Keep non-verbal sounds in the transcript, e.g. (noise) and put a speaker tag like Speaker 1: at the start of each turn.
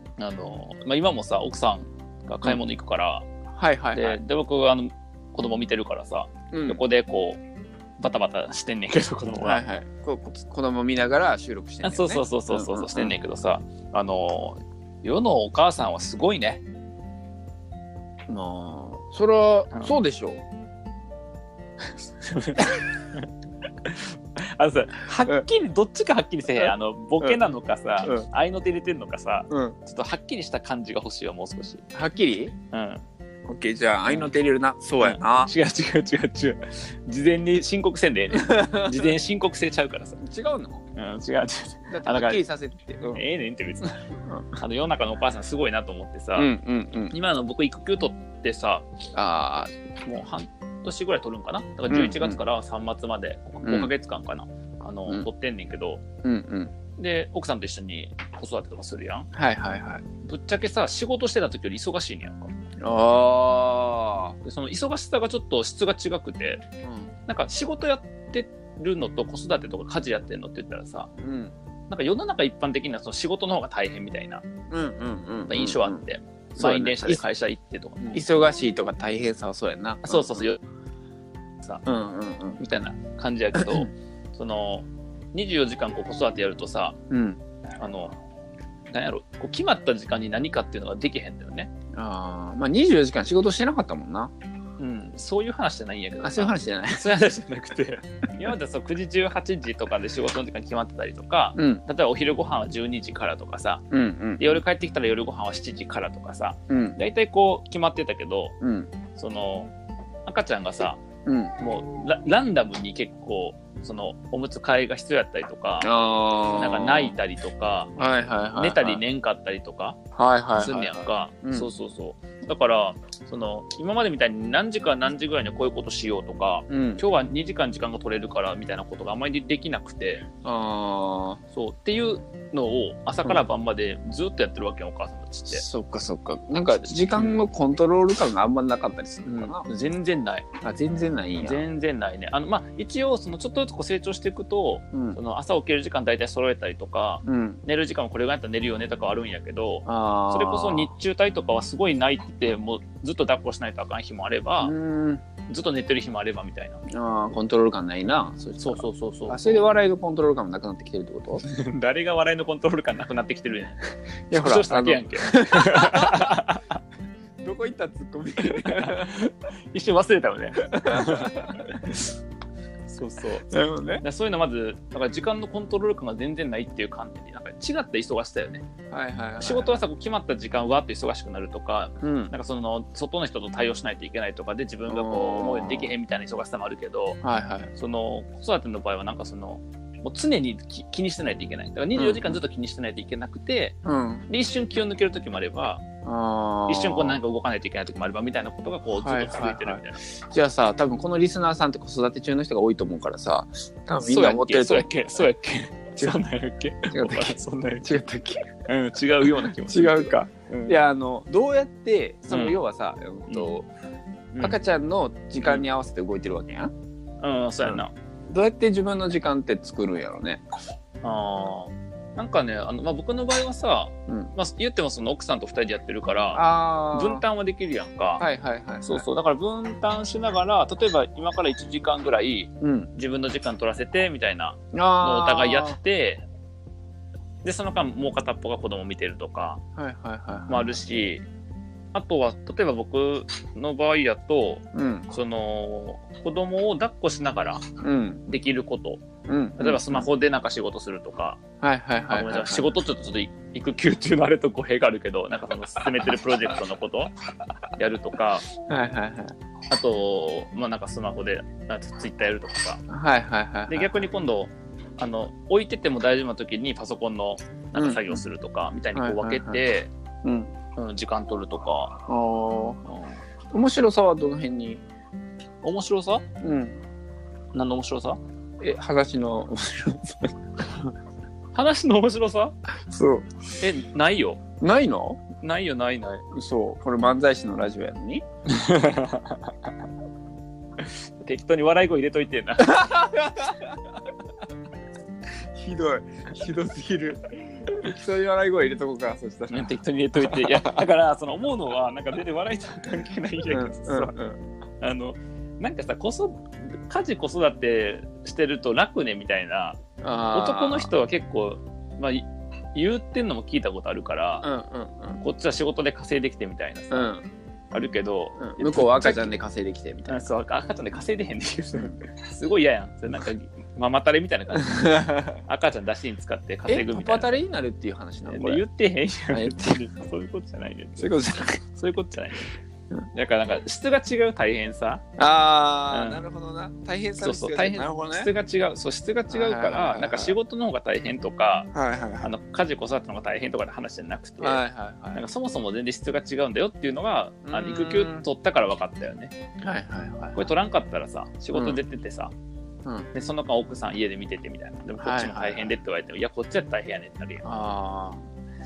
Speaker 1: あのまあ、今もさ、奥さんが買い物行くから、
Speaker 2: はいはいはい
Speaker 1: でで僕はあの子供見てるからさ、
Speaker 2: うん
Speaker 1: 横でこう、バタバタしてんねんけど、子供は。
Speaker 2: はいはいここ子供見ながら収録してんね
Speaker 1: あ
Speaker 2: んね
Speaker 1: そうそうそうそうそう、
Speaker 2: んんん
Speaker 1: してんねんけどさ、あの世のお母さんはすごいね。
Speaker 2: まあそれは
Speaker 1: うん
Speaker 2: そうでしょう
Speaker 1: あのさはっきり、どっちかはっきりせえへ
Speaker 2: うん
Speaker 1: んあのボケなのかさ、
Speaker 2: う
Speaker 1: 合いの手入れてんのかさ
Speaker 2: うん
Speaker 1: ちょっとはっきりした感じが欲しいよもう少し、
Speaker 2: はっきり
Speaker 1: うん、
Speaker 2: オッケーじゃあ愛の手入れるなそうやな
Speaker 1: 違う違う違う違う事前に申告せんでええ
Speaker 2: (laughs)
Speaker 1: ねん事前に申告せちゃうからさ、
Speaker 2: 違うの
Speaker 1: うん、違う違う
Speaker 2: だって
Speaker 1: あだから
Speaker 2: はっきりさせてってうん
Speaker 1: ええねんって別にあの世の中のお母さんすごいなと思ってさ、
Speaker 2: うんうんうん
Speaker 1: 今の僕育休取ってさ
Speaker 2: ああ
Speaker 1: もう半年ぐらい取るんかなだから
Speaker 2: うんうん
Speaker 1: 11月から3月まで
Speaker 2: うん
Speaker 1: 5ヶ月間かな、あの
Speaker 2: うん
Speaker 1: 取ってんねんけど
Speaker 2: うんうん
Speaker 1: で奥さんと一緒に子育てとかするやん
Speaker 2: はいはいはい
Speaker 1: ぶっちゃけさ仕事してた時より忙しいねやんか
Speaker 2: ああ
Speaker 1: でその忙しさがちょっと質が違くてなんか仕事やってるのと子育てとか家事やってるのって言ったらさ
Speaker 2: うんうん
Speaker 1: なんか世の中一般的にはその仕事の方が大変みたいな
Speaker 2: うんうんうん
Speaker 1: 印象あって、
Speaker 2: そうや
Speaker 1: 満
Speaker 2: な
Speaker 1: 員電車で会社行ってとか、
Speaker 2: 忙しいとか大変さはそうやな
Speaker 1: そうそうそううよ
Speaker 2: うんうんうん
Speaker 1: みたいな感じやけどその24時間こう子育てやるとさ
Speaker 2: うん
Speaker 1: あのなんやろこう決まった時間に何かっていうのができへんだよね、
Speaker 2: ああまあ24時間仕事してなかったもんな
Speaker 1: うん、そういう話じゃないんやけど
Speaker 2: あそういう話じゃない
Speaker 1: そういう話じゃなくて (laughs) 今までそう9時18時とかで仕事の時間決まってたりとか
Speaker 2: うん
Speaker 1: 例えばお昼ご飯は12時からとかさ
Speaker 2: うんうん
Speaker 1: で夜帰ってきたら夜ご飯は7時からとかさ
Speaker 2: うん
Speaker 1: 大体こう決まってたけど
Speaker 2: うん
Speaker 1: その赤ちゃんがさ
Speaker 2: うん
Speaker 1: もうラランダムに結構そのおむつ替えが必要やったりとか
Speaker 2: ああ
Speaker 1: なんか泣いたりとか
Speaker 2: はいはいはいはい
Speaker 1: 寝たり寝んかったりとか
Speaker 2: はいはいはい
Speaker 1: すんねやんか
Speaker 2: うん
Speaker 1: そうそうそうだからその今までみたいに何時間何時ぐらいにこういうことしようとか
Speaker 2: うん
Speaker 1: 今日は2時間時間が取れるからみたいなことがあまりできなくて
Speaker 2: ああ
Speaker 1: そうっていうのを朝から晩までずっとやってるわけよお母さんたちって。
Speaker 2: そっかそっかなんか時間のコントロール感があんまなかったりするのかな
Speaker 1: うん全然ない
Speaker 2: あ全然ないんや
Speaker 1: 全然ないねあの、まあ、一応そのちょっとずつこう成長していくと
Speaker 2: うん
Speaker 1: その朝起きる時間大体揃えたりとか
Speaker 2: うん
Speaker 1: 寝る時間もこれぐらいだったら寝るよねとかはあるんやけど
Speaker 2: ああ
Speaker 1: それこそ日中帯とかはすごい泣いてもうずっと抱っこしないとあかん日もあれば、
Speaker 2: うん
Speaker 1: ずっと寝てる日もあればみたいな
Speaker 2: ああコントロール感ないなそ
Speaker 1: そう
Speaker 2: う
Speaker 1: そうそうそう
Speaker 2: あそれで笑いのコントロール感もなくなってきてるって
Speaker 1: (laughs)
Speaker 2: こと
Speaker 1: 誰が笑いのコントロール感なくなってきてるね
Speaker 2: いやほら
Speaker 1: 縮小しただけやんけ (laughs)
Speaker 2: どこ行ったツッコミ
Speaker 1: 一瞬忘れたよね (laughs) そうそうだか
Speaker 2: なるほどね。
Speaker 1: らそういうのまずだから時間のコントロール感が全然ないっていう観点でなんか違った忙しさよね
Speaker 2: はいはい、はい。
Speaker 1: 仕事はさこう決まった時間わーっと忙しくなるとか
Speaker 2: うん。
Speaker 1: なんかその外の人と対応しないといけないとかで自分がこう思うようにできへんみたいな忙しさもあるけど
Speaker 2: はいはい。
Speaker 1: その子育ての場合はなんかそのもう常にき気にしてないといけないだから24時間ずっと気にしてないといけなくて、
Speaker 2: うん。
Speaker 1: で一瞬気を抜ける時もあれば
Speaker 2: ああ。
Speaker 1: 一瞬こう何か動かないといけない時もあればみたいなことがこうずっと続いてるみたいな、
Speaker 2: じゃあさ、多分このリスナーさんって子育て中の人が多いと思うからさ、多分みんな思ってると
Speaker 1: そう
Speaker 2: 思
Speaker 1: やっけそうやっけそうやっけそんなんやっけ
Speaker 2: う。違ったっけ
Speaker 1: そんなんやっ
Speaker 2: 違ったっけ
Speaker 1: けうん違うような気もする
Speaker 2: 違うか。
Speaker 1: う
Speaker 2: い
Speaker 1: ん
Speaker 2: や、あの、どうやって、その、
Speaker 1: うん
Speaker 2: 要はさ、うんと、
Speaker 1: うん
Speaker 2: 赤ちゃんの時間に合わせて動いてるわけやん。
Speaker 1: うんそうやな、
Speaker 2: どうやって自分の時間って作るんやろね。
Speaker 1: あーなんかねあの、まあ、僕の場合はさ、
Speaker 2: うん
Speaker 1: まあ、言ってもその奥さんと二人でやってるから
Speaker 2: ああ。
Speaker 1: 分。担はできるやんか、
Speaker 2: はいはいはい。。
Speaker 1: そうそうだから分担しながら例えば今から1時間ぐらいう
Speaker 2: うん。
Speaker 1: 自分の時間取らせてみたいな
Speaker 2: あ
Speaker 1: の
Speaker 2: あ。
Speaker 1: をお互いやってでその間もう片っぽが子供見てるとか
Speaker 2: はいはいはい。
Speaker 1: もあるしあとは例えば僕の場合やと
Speaker 2: うん。
Speaker 1: その子供を抱っこしながら
Speaker 2: うん。
Speaker 1: できること
Speaker 2: うん。
Speaker 1: 例えばスマホでなんか仕事するとか、
Speaker 2: はいはい
Speaker 1: あ
Speaker 2: はい
Speaker 1: ごめん
Speaker 2: は
Speaker 1: ないさい仕事ちょっとちょっと育休っていうのあれと語弊があるけどなんかその進めてるプロジェクトのことやるとか
Speaker 2: はいはいはい
Speaker 1: あと、まあ、なんかスマホでなんかツイッターやるとかさ
Speaker 2: はいはいはい
Speaker 1: で逆に今度あの置いてても大丈夫な時にパソコンのなんか作業するとかみたいにこう分け
Speaker 2: はい
Speaker 1: て、
Speaker 2: うん
Speaker 1: うん、時間取るとか、
Speaker 2: あー
Speaker 1: う
Speaker 2: 面白さはどの辺に
Speaker 1: ん、面白さ
Speaker 2: うん
Speaker 1: 何の面白さ
Speaker 2: え話の面白さ (laughs)
Speaker 1: 話の面白さ
Speaker 2: そう
Speaker 1: えないよ
Speaker 2: ないの
Speaker 1: ないよないない
Speaker 2: そうこれ漫才師のラジオやのに
Speaker 1: 適当に笑い声入れとい
Speaker 2: (laughs)
Speaker 1: てな
Speaker 2: ひどいひどすぎるそういう笑い声入れとこうかそしたら
Speaker 1: 適当に入れといていやだからその思うのはなんか全然笑いとは関係ないんやけ
Speaker 2: うん
Speaker 1: どさ、
Speaker 2: うん
Speaker 1: あのなんかさ子育家事子育てしてると楽ねみたいな
Speaker 2: うん、あー
Speaker 1: 男の人は結構、まあ、い言ってんのも聞いたことあるから
Speaker 2: う、んうん
Speaker 1: こっちは仕事で稼いできてみたいなさ、
Speaker 2: うん
Speaker 1: あるけど、
Speaker 2: うん向こうは赤ちゃ
Speaker 1: ん
Speaker 2: んで稼いできてみたい
Speaker 1: あそう赤赤ちゃんで稼いでへんねんけどすごい嫌やんそれなんかママタレみたいな感じ
Speaker 2: な
Speaker 1: 赤ちゃん出しに使って稼
Speaker 2: え
Speaker 1: ぐみた
Speaker 2: パ
Speaker 1: いな
Speaker 2: タレになるっていう話なのこれ
Speaker 1: 言ってへん
Speaker 2: あ言
Speaker 1: やん
Speaker 2: っ
Speaker 1: そういうことじゃないよ
Speaker 2: そういうことじゃない
Speaker 1: そういうことじゃないよだからなんか質が違う大変さ
Speaker 2: あー、
Speaker 1: うん
Speaker 2: なるほどな大変さ
Speaker 1: そう
Speaker 2: の
Speaker 1: そう
Speaker 2: 必要
Speaker 1: 大変
Speaker 2: なるほどね
Speaker 1: 質が違うそう質が違う
Speaker 2: はい
Speaker 1: か
Speaker 2: はいはいは
Speaker 1: ら
Speaker 2: い
Speaker 1: なんか仕事の方が大変とか
Speaker 2: はいはいはい
Speaker 1: あの家事子育ての方が大変とかで話じゃなくて
Speaker 2: はいはい
Speaker 1: なん
Speaker 2: はい
Speaker 1: かそもそも全然質が違うんだよっていうのがあの
Speaker 2: うん
Speaker 1: 育休取ったから分かったよね
Speaker 2: はいはいはい
Speaker 1: これ取らんかったらさ仕事出ててさ、
Speaker 2: うん
Speaker 1: でその間奥さん家で見ててみたいなでもこっちも大変でって言われても、いやこっちは大変やねってなるや
Speaker 2: ああ